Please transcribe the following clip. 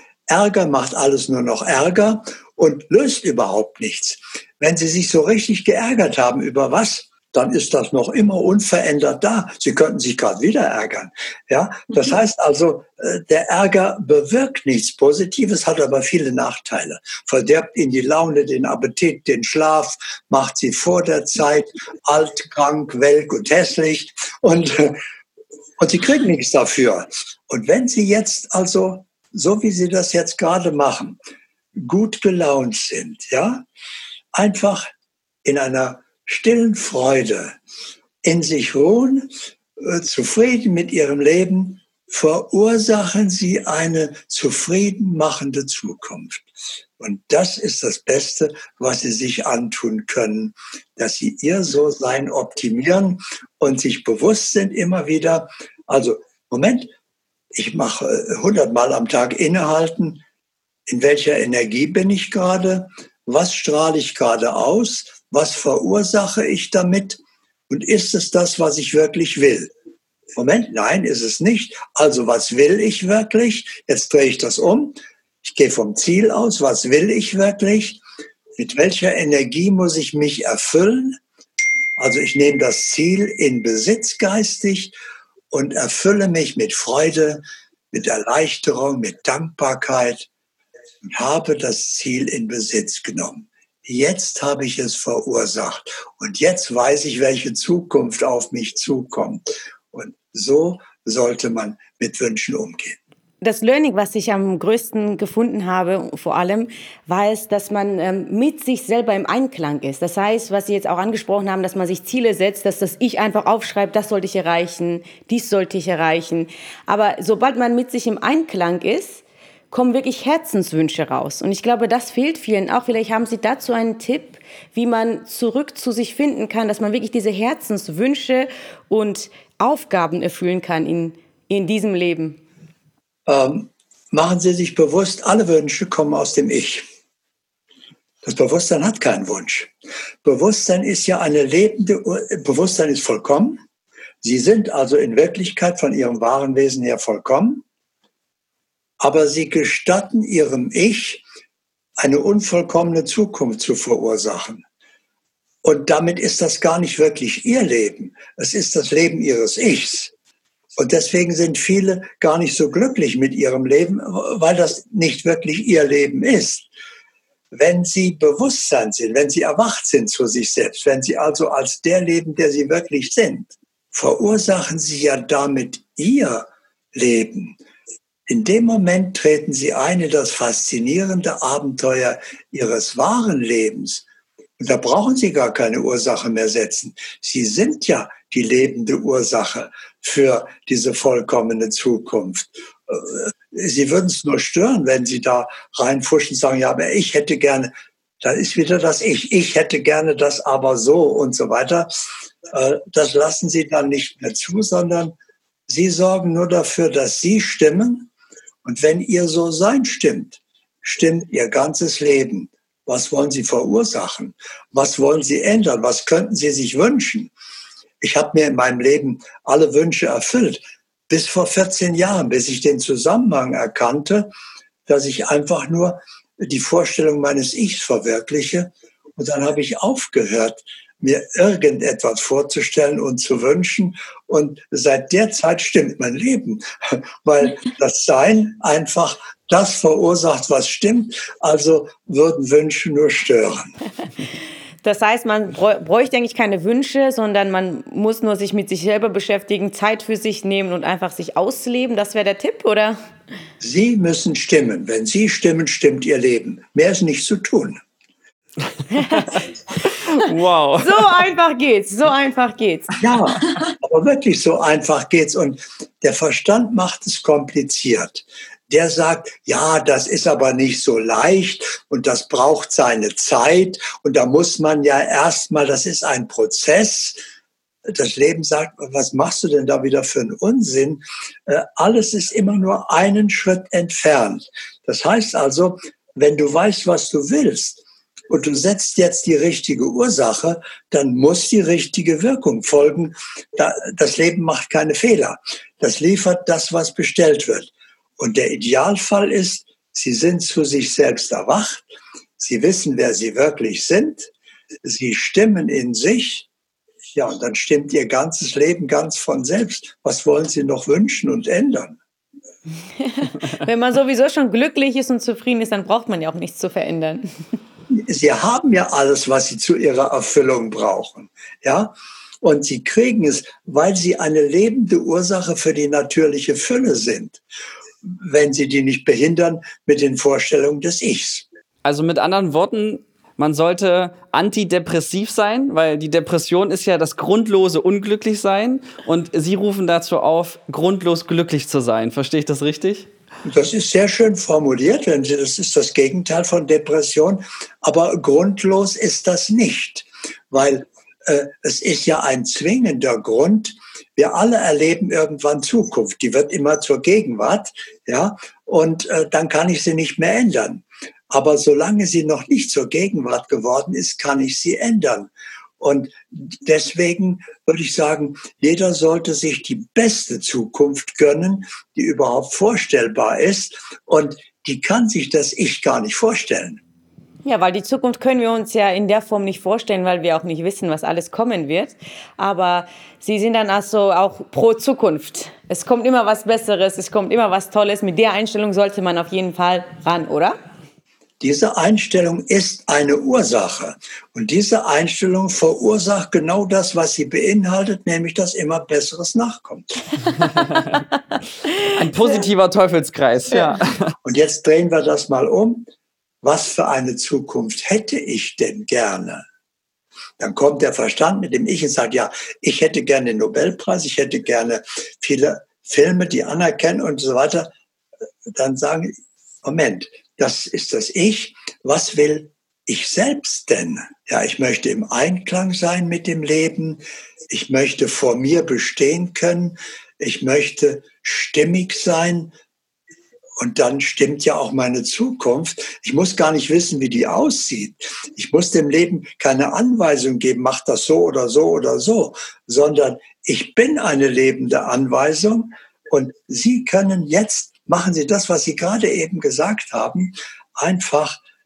Ärger macht alles nur noch Ärger und löst überhaupt nichts. Wenn Sie sich so richtig geärgert haben über was, dann ist das noch immer unverändert da. Sie könnten sich gerade wieder ärgern. Ja, das mhm. heißt also, äh, der Ärger bewirkt nichts Positives, hat aber viele Nachteile. Verderbt Ihnen die Laune, den Appetit, den Schlaf, macht Sie vor der Zeit alt, krank, welk und hässlich und, und Sie kriegen nichts dafür. Und wenn Sie jetzt also, so wie Sie das jetzt gerade machen, gut gelaunt sind, ja, einfach in einer stillen Freude, in sich ruhen, äh, zufrieden mit ihrem Leben, verursachen sie eine zufrieden machende Zukunft. Und das ist das Beste, was sie sich antun können, dass sie ihr So-Sein optimieren und sich bewusst sind immer wieder, also Moment, ich mache hundertmal am Tag innehalten, in welcher Energie bin ich gerade, was strahle ich gerade aus, was verursache ich damit und ist es das, was ich wirklich will? Moment, nein, ist es nicht. Also was will ich wirklich? Jetzt drehe ich das um. Ich gehe vom Ziel aus, was will ich wirklich? Mit welcher Energie muss ich mich erfüllen? Also ich nehme das Ziel in Besitz geistig und erfülle mich mit Freude, mit Erleichterung, mit Dankbarkeit habe das Ziel in Besitz genommen. Jetzt habe ich es verursacht und jetzt weiß ich, welche Zukunft auf mich zukommt. Und so sollte man mit Wünschen umgehen das Learning, was ich am größten gefunden habe, vor allem, war es, dass man ähm, mit sich selber im Einklang ist. Das heißt, was Sie jetzt auch angesprochen haben, dass man sich Ziele setzt, dass das Ich einfach aufschreibt, das sollte ich erreichen, dies sollte ich erreichen. Aber sobald man mit sich im Einklang ist, kommen wirklich Herzenswünsche raus. Und ich glaube, das fehlt vielen auch. Vielleicht haben Sie dazu einen Tipp, wie man zurück zu sich finden kann, dass man wirklich diese Herzenswünsche und Aufgaben erfüllen kann in, in diesem Leben ähm, machen Sie sich bewusst, alle Wünsche kommen aus dem Ich. Das Bewusstsein hat keinen Wunsch. Bewusstsein ist ja eine lebende, Bewusstsein ist vollkommen. Sie sind also in Wirklichkeit von ihrem wahren Wesen her vollkommen. Aber sie gestatten ihrem Ich, eine unvollkommene Zukunft zu verursachen. Und damit ist das gar nicht wirklich ihr Leben. Es ist das Leben ihres Ichs. Und deswegen sind viele gar nicht so glücklich mit ihrem Leben, weil das nicht wirklich ihr Leben ist. Wenn sie Bewusstsein sind, wenn sie erwacht sind zu sich selbst, wenn sie also als der leben, der sie wirklich sind, verursachen sie ja damit ihr Leben. In dem Moment treten sie ein in das faszinierende Abenteuer ihres wahren Lebens. Und da brauchen sie gar keine Ursache mehr setzen. Sie sind ja die lebende Ursache für diese vollkommene Zukunft. Äh, sie würden es nur stören, wenn Sie da reinfuschen und sagen, ja, aber ich hätte gerne, da ist wieder das Ich, ich hätte gerne das aber so und so weiter. Äh, das lassen Sie dann nicht mehr zu, sondern Sie sorgen nur dafür, dass Sie stimmen. Und wenn Ihr So-Sein stimmt, stimmt Ihr ganzes Leben. Was wollen Sie verursachen? Was wollen Sie ändern? Was könnten Sie sich wünschen? Ich habe mir in meinem Leben alle Wünsche erfüllt. Bis vor 14 Jahren, bis ich den Zusammenhang erkannte, dass ich einfach nur die Vorstellung meines Ichs verwirkliche. Und dann habe ich aufgehört, mir irgendetwas vorzustellen und zu wünschen. Und seit der Zeit stimmt mein Leben, weil das Sein einfach das verursacht, was stimmt. Also würden Wünsche nur stören. Das heißt, man bräuchte eigentlich keine Wünsche, sondern man muss nur sich mit sich selber beschäftigen, Zeit für sich nehmen und einfach sich ausleben. Das wäre der Tipp, oder? Sie müssen stimmen. Wenn Sie stimmen, stimmt Ihr Leben. Mehr ist nicht zu tun. wow. So einfach geht's, so einfach geht's. Ja, aber wirklich so einfach geht's. Und der Verstand macht es kompliziert der sagt, ja, das ist aber nicht so leicht und das braucht seine Zeit und da muss man ja erstmal, das ist ein Prozess. Das Leben sagt, was machst du denn da wieder für einen Unsinn? Äh, alles ist immer nur einen Schritt entfernt. Das heißt also, wenn du weißt, was du willst, und du setzt jetzt die richtige Ursache, dann muss die richtige Wirkung folgen. Das Leben macht keine Fehler. Das liefert das, was bestellt wird. Und der Idealfall ist, sie sind zu sich selbst erwacht, sie wissen, wer sie wirklich sind, sie stimmen in sich, ja, und dann stimmt ihr ganzes Leben ganz von selbst. Was wollen sie noch wünschen und ändern? Wenn man sowieso schon glücklich ist und zufrieden ist, dann braucht man ja auch nichts zu verändern. Sie haben ja alles, was sie zu ihrer Erfüllung brauchen. Ja, und sie kriegen es, weil sie eine lebende Ursache für die natürliche Fülle sind wenn sie die nicht behindern mit den Vorstellungen des Ichs. Also mit anderen Worten, man sollte antidepressiv sein, weil die Depression ist ja das grundlose Unglücklichsein und Sie rufen dazu auf, grundlos glücklich zu sein. Verstehe ich das richtig? Das ist sehr schön formuliert, wenn Sie, das ist das Gegenteil von Depression, aber grundlos ist das nicht, weil äh, es ist ja ein zwingender Grund, wir alle erleben irgendwann Zukunft. Die wird immer zur Gegenwart, ja, und äh, dann kann ich sie nicht mehr ändern. Aber solange sie noch nicht zur Gegenwart geworden ist, kann ich sie ändern. Und deswegen würde ich sagen, jeder sollte sich die beste Zukunft gönnen, die überhaupt vorstellbar ist. Und die kann sich das Ich gar nicht vorstellen. Ja, weil die Zukunft können wir uns ja in der Form nicht vorstellen, weil wir auch nicht wissen, was alles kommen wird. Aber Sie sind dann also auch pro Zukunft. Es kommt immer was Besseres, es kommt immer was Tolles. Mit der Einstellung sollte man auf jeden Fall ran, oder? Diese Einstellung ist eine Ursache. Und diese Einstellung verursacht genau das, was sie beinhaltet, nämlich dass immer Besseres nachkommt. Ein positiver Teufelskreis, ja. Und jetzt drehen wir das mal um. Was für eine Zukunft hätte ich denn gerne? Dann kommt der Verstand mit dem Ich und sagt, ja, ich hätte gerne den Nobelpreis, ich hätte gerne viele Filme, die anerkennen und so weiter. Dann sagen, Moment, das ist das Ich. Was will ich selbst denn? Ja, ich möchte im Einklang sein mit dem Leben. Ich möchte vor mir bestehen können. Ich möchte stimmig sein. Und dann stimmt ja auch meine Zukunft. Ich muss gar nicht wissen, wie die aussieht. Ich muss dem Leben keine Anweisung geben, mach das so oder so oder so, sondern ich bin eine lebende Anweisung und Sie können jetzt machen Sie das, was Sie gerade eben gesagt haben, einfach,